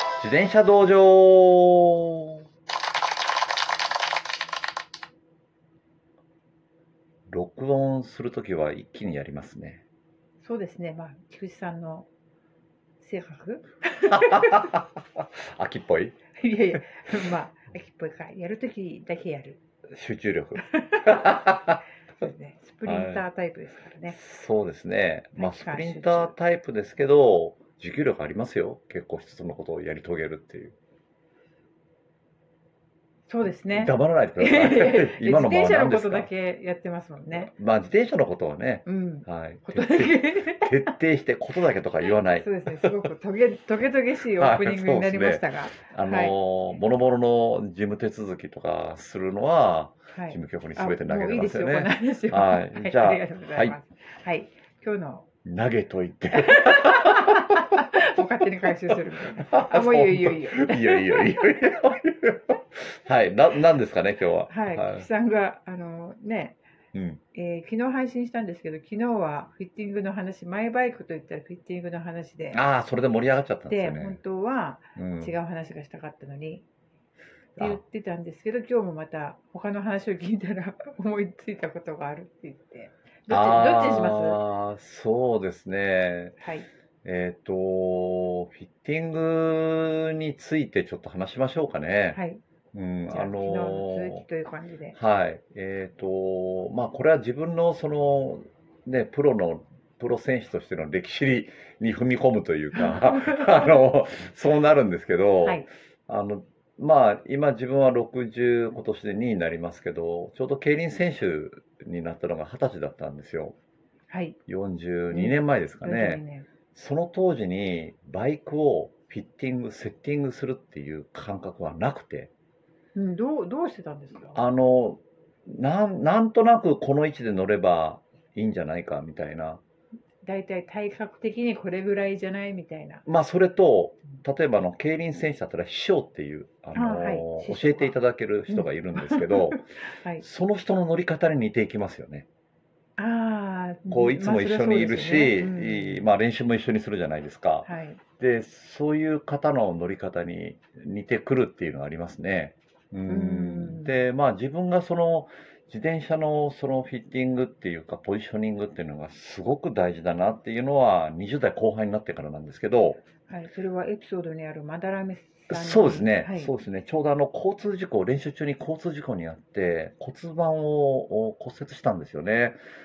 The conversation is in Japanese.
自転車道場録音するときは一気にやります ね。そうですねまあ菊池さんの性格 秋っぽいいやいやまあ秋っぽいからやるときだけやる集中力。そうですねスプリンタータイプですからね、そうですね。まあ、期ス間プ集中リンタータイプですけど、持久力ありますよ。結構一つのことをやり遂げるっていう。そうですね黙らないでく だいやいやいさやい。 今の自ま転車のま何でこすとかだけやってますもんねまあ、自転車のことはね、うんはい、こと徹だ底け徹底してことだけとか言わないそ。うですねすごくトゲトゲトゲしいオープニングになりましたが、あのーもろもろの事務手続きとかするのは、はい事務局にあすべて投げてもういいまですすよよ、ね。この話は。はいじゃあありがとうございます。はい、今日の投げといて。お勝手に回収するみたいな。 あ、もういいよいいよいいよ。いいよいいよいいよいいよはい、な、なんですかね、今日は。はい、菊池さんがあのね、うん、えー昨日配信したんですけど、昨日はフィッティングの話、マイバイクといったらフィッティングの話で、ああ、それで盛り上がっちゃったんですでよ本ね。当はうん違う話がしたかったのに。ってあ言ってたんですけど、今日もまた他の話を聞いたら 思いついたことがあるって言って、どっちどっちにしまああ、そうですね。す？はい。えっ、と、フィッティングについてちょっと話しましょうかね。はい。うん、じゃあ、あ昨の日のー続きという感じで。はい、えーとまあ、これは自分のその、ね、プロのプロ選手としての歴史に踏み込むとい うかあのそうなるんですけど、はい。あのまあ、今自分は60今年で2位になりますけどちょうど競輪選手になったのが20歳だったんですよはい。 42年前ですかね、ね。その当時にバイクをフィッティングセッティングするっていう感覚はなくて。うん、どう、どうしてたんですか。あのなんなんとなくこの位置で乗ればいいんじゃないかみたいな大体体格的にこれぐらいじゃないみたいな。まあそれと例えばあの競輪選手だったら師匠っていうあのあはい師匠教えていただける人がいるんですけど、 はい。その人の乗り方に似ていきますよね。ああ。こういつも一緒にいるまあそれはし、そうですよねまあ練習も一緒にするじゃないですか。うんはい。でそういう方の乗り方に似てくるっていうのはありますね。うんうんでまあ自分がその自転車のそのフィッティングっていうかポジショニングっていうのがすごく大事だなっていうのは20代後半になってからなんですけどはい、それはエピソードにあるまだらめさん。そうですね、はい。そうですねちょうどあの交通事故練習中に交通事故にあって骨盤をお骨折したんですよね。